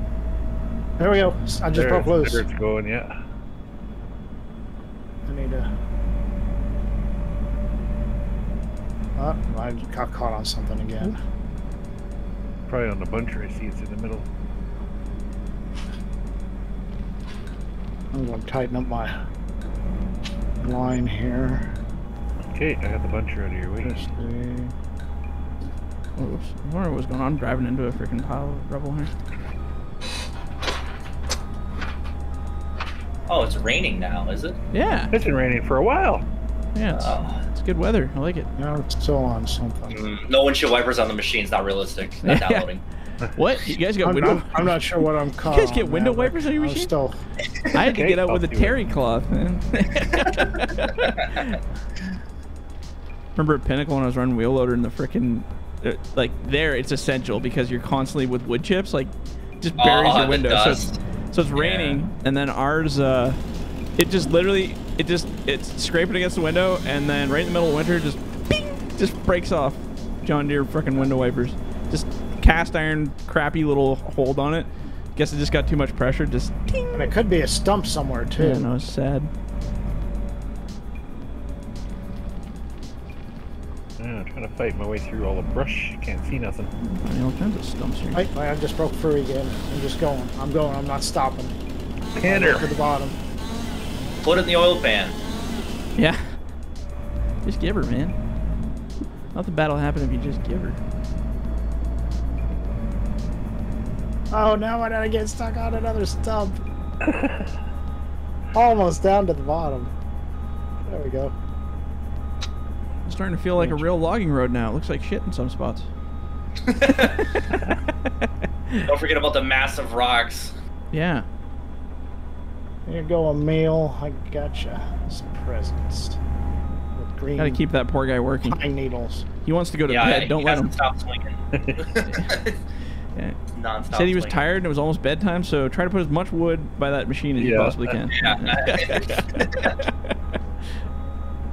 There we go. I just there, broke loose. There it's going, yeah. I need to. Oh, I got caught on something again. Probably on the buncher. I see it's in the middle. I'm going to tighten up my line here. Okay, I got the buncher out of your way. Let's see. Oops. I wonder what was going on. I'm driving into a freaking pile of rubble here. Oh, it's raining now, is it? Yeah. It's been raining for a while. Yeah. It's, Oh. it's good weather. I like it. Now it's still on something. Mm, no windshield wipers on the machine's not realistic. Not Yeah. downloading. What? You guys got I'm, window? I'm, I'm not sure what I'm caught guys on get window now, wipers on your I'm machine? Still, I had to get out with a I'll do it. terry cloth, man. Remember at Pinnacle when I was running wheel loader in the freaking, uh, like there it's essential because you're constantly with wood chips, like just buries Oh, your window. So it's, so it's raining, and then ours, uh, it just literally, it just it's scraping against the window, and then right in the middle of winter, just bing, just breaks off. John Deere freaking window wipers, just cast iron, crappy little hold on it. Guess it just got too much pressure. Just ting. and it could be a stump somewhere too. Yeah, no, it's sad. Trying to fight my way through all the brush. Can't see nothing. I mean, all kinds of stumps here. I, I just broke free again. I'm just going. I'm going. I'm not stopping. To Canter. the bottom. Put it in the oil pan. Yeah. Just give her, man. Nothing bad will happen if you just give her. Oh no! I gotta get stuck on another stump. Almost down to the bottom. There we go. It's starting to feel like a real logging road now. It looks like shit in some spots. Don't forget about the massive rocks. Yeah. Here you go, Emil. I gotcha. Some presents with green Gotta keep that poor guy working. pine needles. He wants to go to yeah, bed. Don't let him. hasn't swinging. Yeah. Non-stop. Said he was swinging. tired and it was almost bedtime, so try to put as much wood by that machine as you possibly can. Yeah.